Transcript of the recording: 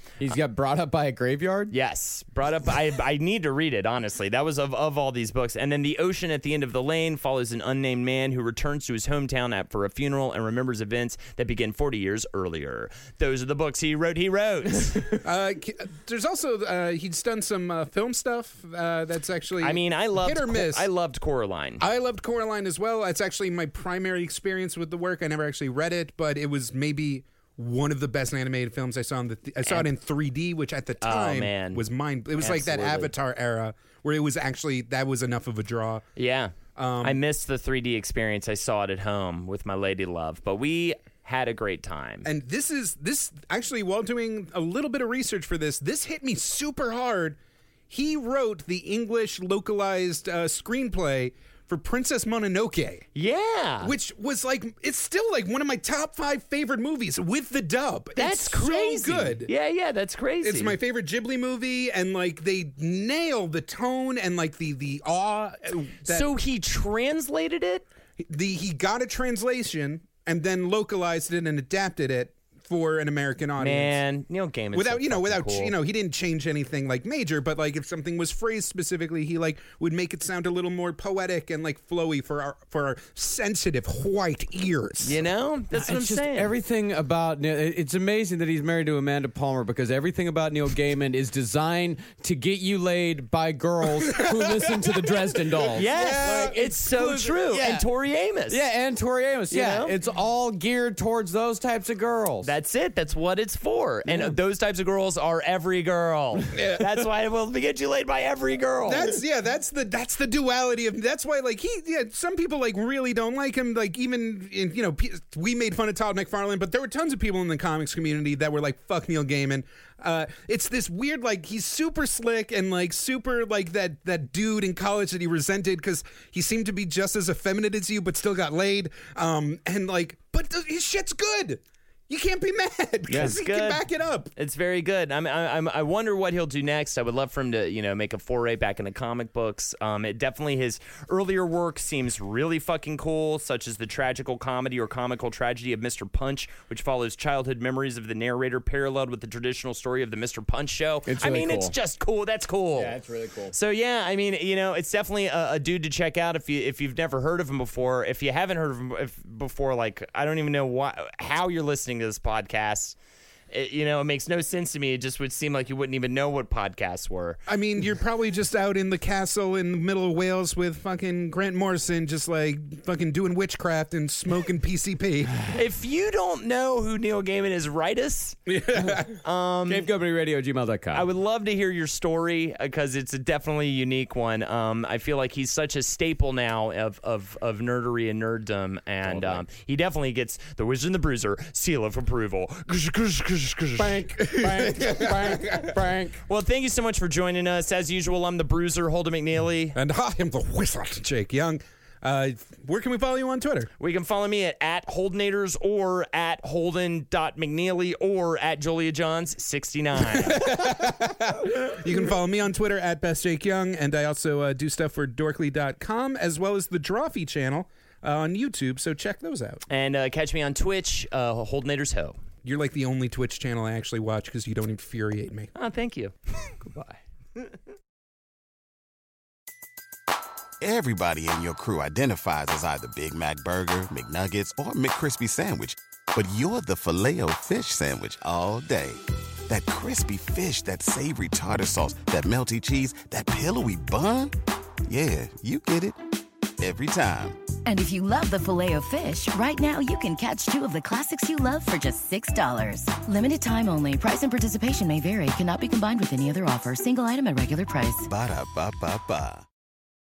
He's got brought up by a graveyard. Yes, brought up. I, I need to read it honestly. That was of, of all these books. And then the ocean at the end of the lane follows an unnamed man who returns to his hometown at, for a funeral and remembers events that begin 40 years earlier. Those are the books he wrote. He wrote. uh, there's also uh, he's done some uh, film stuff uh, that's actually. I mean, I loved. hit or miss. I loved Coraline. I loved Coraline as well. It's actually my primary experience with the work. I never actually read it, but it was maybe one of the best animated films I saw. In the th- I saw it in 3D, which at the time Oh, was mind. It was like that Avatar era where it was actually that was enough of a draw. yeah, Um, I missed the 3D experience. I saw it at home with my lady love, but we had a great time. And this is this actually while doing a little bit of research for this, this hit me super hard. He wrote the English localized uh, screenplay for Princess Mononoke. yeah, which was like it's still like one of my top five favorite movies with the dub. that's it's crazy. So good. Yeah, yeah, that's crazy. It's my favorite Ghibli movie, and like they nail the tone and like the the awe. That so he translated it. the he got a translation and then localized it and adapted it for an American audience. Man, Neil Gaiman. Without you know, without cool. you know, he didn't change anything like major, but like if something was phrased specifically, he like would make it sound a little more poetic and like flowy for our for our sensitive white ears. You know, that's what I'm just saying. everything about it's amazing that he's married to Amanda Palmer because everything about Neil Gaiman is designed to get you laid by girls who listen to the Dresden Dolls. yes, Like, it's so true. yeah. And Tori Amos. Yeah, and Tori Amos. You Yeah, know? it's all geared towards those types of girls. That's it. That's what it's for. And those types of girls are every girl. That's why it will get you laid by every girl. That's yeah. That's the that's the duality of. That's why like he yeah. Some people like really don't like him. Like even in you know we made fun of Todd McFarlane, but there were tons of people in the comics community that were like fuck Neil Gaiman. Uh, it's this weird like he's super slick and like super like that that dude in college that he resented because he seemed to be just as effeminate as you, but still got laid. Um and like but his shit's good. You can't be mad because it's he good. can back it up. It's very good. I'm, I'm, I wonder what he'll do next. I would love for him to, you know, make a foray back into comic books. Um, it definitely his earlier work seems really fucking cool, such as the tragical comedy or comical tragedy of Mr. Punch, which follows childhood memories of the narrator, paralleled with the traditional story of the Mr. Punch show. It's I really mean, it's just cool. That's cool. Yeah, it's really cool. So yeah, I mean, you know, it's definitely a, a dude to check out if you if you've never heard of him before. If you haven't heard of him if, before, like I don't even know why how you're listening to this podcast. It, you know, it makes no sense to me. It just would seem like you wouldn't even know what podcasts were. I mean, you're probably just out in the castle in the middle of Wales with fucking Grant Morrison, just like fucking doing witchcraft and smoking PCP. If you don't know who Neil Gaiman is, write us. CaveCompanyRadio gmail.com. I would love to hear your story because it's a definitely a unique one. Um, I feel like he's such a staple now of of, of nerdery and nerddom, and um, he definitely gets the Wizard and the Bruiser seal of approval. Bank, bank, bank, bank. Well, thank you so much for joining us. As usual, I'm the Bruiser, Holden McNeely. and I am the wizard, Jake Young. Uh, where can we follow you on Twitter? We can follow me at, at Holdenators or at Holden.McNeely or at Julia Johns 69. You can follow me on Twitter at Best Jake Young, and I also uh, do stuff for Dorkly.com as well as the Drawfee channel uh, on YouTube. So check those out. and uh, catch me on Twitch, uh, Holdenators Ho. You're like the only Twitch channel I actually watch because you don't infuriate me. Oh, thank you. Goodbye. Everybody in your crew identifies as either Big Mac Burger, McNuggets, or McCrispy Sandwich. But you're the filet fish Sandwich all day. That crispy fish, that savory tartar sauce, that melty cheese, that pillowy bun. Yeah, you get it. Every time. And if you love the filet of fish, right now you can catch two of the classics you love for just $6. Limited time only. Price and participation may vary. Cannot be combined with any other offer. Single item at regular price. Ba-da-ba-ba-ba.